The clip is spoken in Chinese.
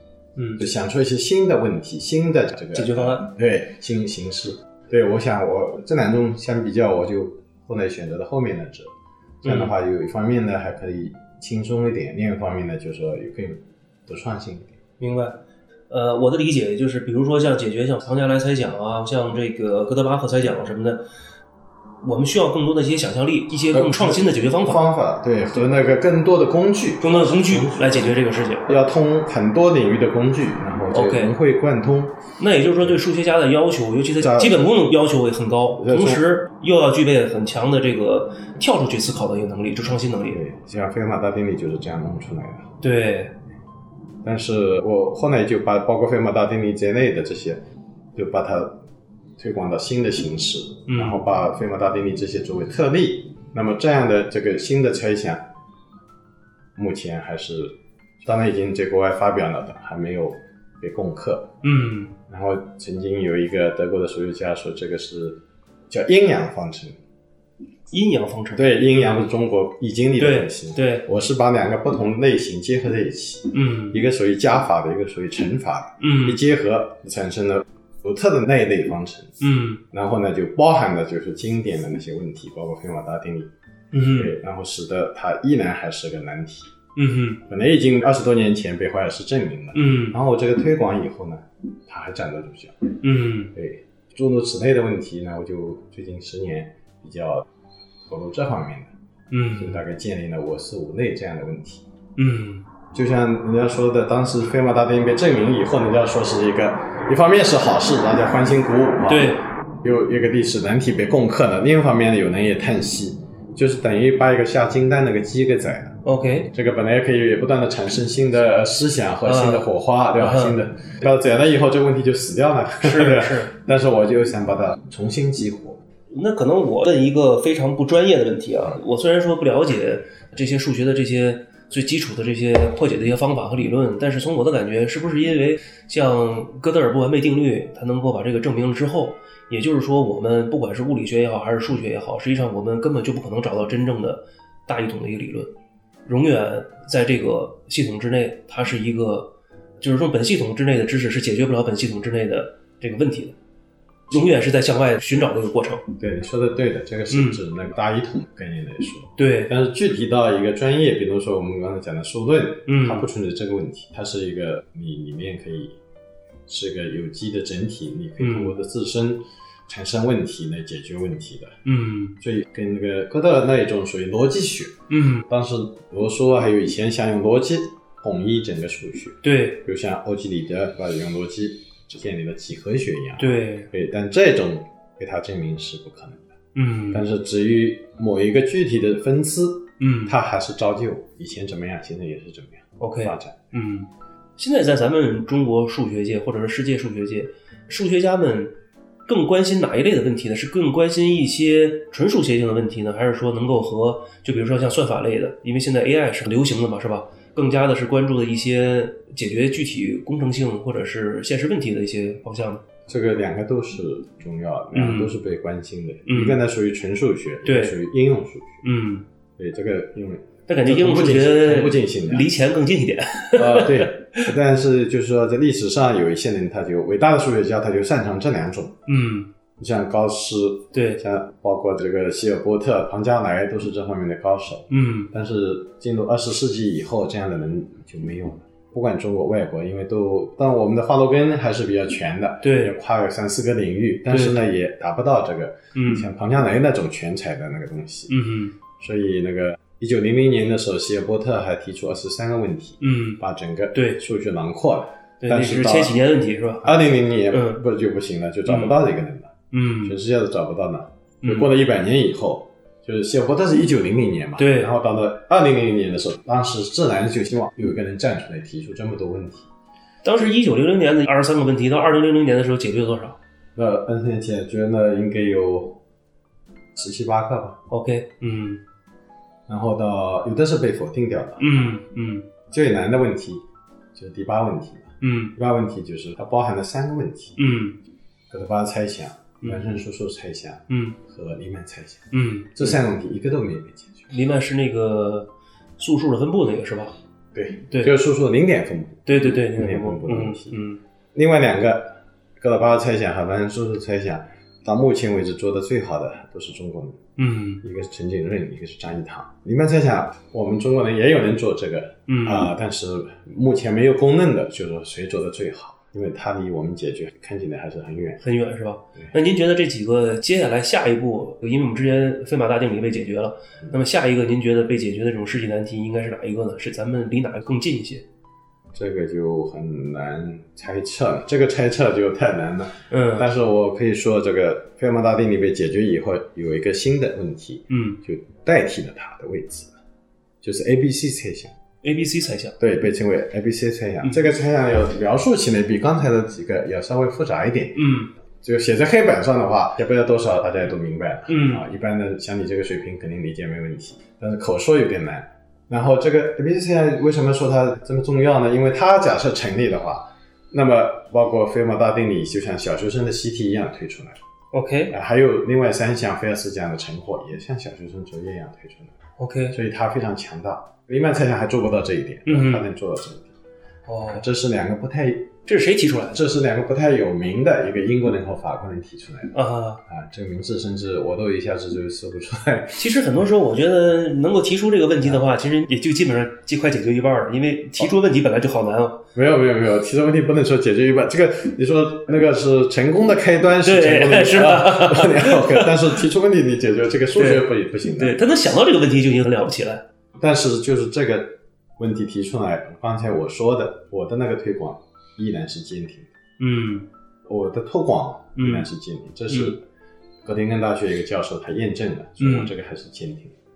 嗯就，想出一些新的问题、新的这个解决方案。对新形式。对，我想我这两种相比较，我就后来选择了后面那者。这样的话，有一方面呢还可以轻松一点，另一方面呢就是说也可以多创新一点。明白。呃，我的理解就是，比如说像解决像庞加莱猜想啊，像这个哥德巴赫猜想什么的，我们需要更多的一些想象力，一些更创新的解决方法，方法，对和那个更多的工具，更多的工具来解决这个事情。要通很多领域的工具，然后就 OK 融会贯通。那也就是说，对数学家的要求，尤其在在基本功的要求也很高，在同时又要具备很强的这个跳出去思考的一个能力，就创新能力。对，像费马大定理就是这样弄出来的。对，但是我后来就把包括费马大定理在内的这些，就把它推广到新的形式，嗯然后把费马大定理这些作为特例。那么这样的这个新的猜想，目前还是当然已经在国外发表了的，还没有被攻克。嗯，然后曾经有一个德国的数学家说，这个是叫阴阳方程。阴阳方程。对，阴阳是中国易经里的对东西。，对，我是把两个不同类型结合在一起，嗯一个属于加法的，一个属于乘法的，一嗯结合产生了独特的那一类方程。嗯然后呢，就包含了就是经典的那些问题，包括费马大定理，嗯对，然后使得它依然还是个难题。嗯本来已经二十多年前被怀尔士证明了，嗯然后我这个推广以后呢，它还站得住脚。嗯对，诸如此类的问题呢，我就最近十年比较投入这方面的，就嗯大概建立了我是五类这样的问题。嗯，就像人家说的，当时飞马大电影被证明以后，人家说是一个，一方面是好事，大家欢欣鼓舞啊，对，又一个历史难题被攻克了；另一方面呢，有人也叹息，就是等于把一个下金蛋那个鸡给宰了。 OK，这个本来可以不断的产生新的呃思想和嗯新的火花，对吧？嗯新的，要宰了以后，这个问题就死掉了。 是是。但是我就想把它重新激活。那可能我问一个非常不专业的问题啊，我虽然说不了解这些数学的这些最基础的这些破解的一些方法和理论，但是从我的感觉，是不是因为像哥德尔不完备定律，它能够把这个证明了之后，也就是说，我们不管是物理学也好，还是数学也好，实际上我们根本就不可能找到真正的大一统的一个理论，永远在这个系统之内，它是一个，就是说本系统之内的知识是解决不了本系统之内的这个问题的。永远是在向外寻找的一个过程。对，你说的对的，这个嗯是指那个大一统概念来说。对，但是具体到一个专业，比如说我们刚才讲的数论，嗯它不存在这个问题，它是一个你里面可以是个有机的整体，你可以通过的自身产生问题来解决问题的。嗯所以跟那个哥德尔那一种属于逻辑学，嗯，当时罗说还有以前想用逻辑统一整个数学，对比如像欧几里得把用逻辑建立了几何学一样。对，对，但这种被他证明是不可能的。嗯但是至于某一个具体的分支，嗯它还是照旧，以前怎么样，现在也是怎么样，OK，发展。嗯，现在在咱们中国数学界或者是世界数学界，数学家们更关心哪一类的问题呢？是更关心一些纯数学性的问题呢，还是说能够和就比如说像算法类的，因为现在 AI 是很流行的嘛，是吧？更加的是关注的一些解决具体工程性或者是现实问题的一些方向呢？这个两个都是重要的，嗯两个都是被关心的。嗯一个呢属于纯数学，对一个属于应用数学。嗯，对这个应用，但感觉应用数这学同步进行的离钱更近一点。呃，对。但是就是说，在历史上有一些人，他就伟大的数学家，他就擅长这两种，嗯，像高斯，对，像包括这个希尔伯特、庞加莱都是这方面的高手。嗯但是进入二十世纪以后，这样的人就没有了。不管中国、外国，因为都，但我们的话头根还是比较全的，对也跨越三四个领域，但是呢，也达不到这个嗯像庞加莱那种全才的那个东西。嗯所以那个一九零零年的时候，希尔伯特还提出二十三个问题，嗯，把整个对数学囊括了。对，但那是是到千禧年问题是吧？二零零零年嗯不就不行了，就找不到这个人了，嗯全世界都找不到了。就嗯过了一百年以后，就是谢伯特是一九零零年嘛，对然后到了二零零零年的时候，当时自然就希望有一个人站出来提出这么多问题。当时一九零零年的二十三个问题，到二零零零年的时候解决了多少那 N 天解决了应该有十七八个吧， ？OK，嗯然后到有的是被否定掉了。嗯嗯最难的问题就是第八问题嘛，嗯第八问题就是它包含了三个问题：嗯哥德巴赫猜想、嗯孪生叔叔猜想嗯和黎曼猜想，嗯，这三个问题一个都没有被解决。黎曼是那个素数的分布那个是吧？对对就是叔叔零点分布。对对对，那个零点分分布布，的问嗯题。嗯另外两个哥德巴赫猜想和完成叔叔猜想，到目前为止做的最好的都是中国人，嗯一个是陈景润，一个是张益唐。黎曼猜想，我们中国人也有人做这个嗯啊、但是目前没有公认的，就是说谁做的最好，因为它离我们解决看起来还是很远。很远是吧对？那您觉得这几个接下来下一步，因为我们之前飞马大定理被解决了，那么下一个您觉得被解决的这种世纪难题应该是哪一个呢？是咱们离哪个更近一些？这个就很难猜测了，这个猜测就太难了。但嗯是我可以说，这个费曼大定理被解决以后，有一个新的问题嗯就代替了它的位置，就是 A、B、C 猜想。 ，A、B、C 猜想，对，被称为 A B C 猜想。嗯这个猜想要描述起来比刚才的几个要稍微复杂一点。嗯就写在黑板上的话，也不知道多少，大家也都明白了。嗯啊，一般的像你这个水平肯定理解没问题，但是口说有点难。然后这个 A B C 猜想为什么说它这么重要呢？因为它假设成立的话，那么包括费马大定理就像小学生的习题一样推出来， ，OK 啊还有另外三项菲尔斯这样的成果也像小学生作业一样推出来， OK，所以它非常强大。黎曼猜想还做不到这一点，嗯它能做到这一点。哦，这是两个不太，这是谁提出来的？这是两个不太有名的一个英国人和法国人提出来的啊，啊，这个名字甚至我都一下子就说不出来。其实很多时候，我觉得能够提出这个问题的话，其实也就基本上就快解决一半了，因为提出问题本来就好难啊。 没有没有没有，其实问题不能说解决一半，这个你说那个是成功的开端是对成功的是吧啊 你好可但是提出问题你解决这个数学不不行的。对，他能想到这个问题就已经很了不起了。但是就是这个问题提出来，刚才我说的，我的那个推广依然是坚挺的，嗯我的推广依然是坚挺，这是哥廷根大学一个教授他验证的，所以我这个还是坚挺的。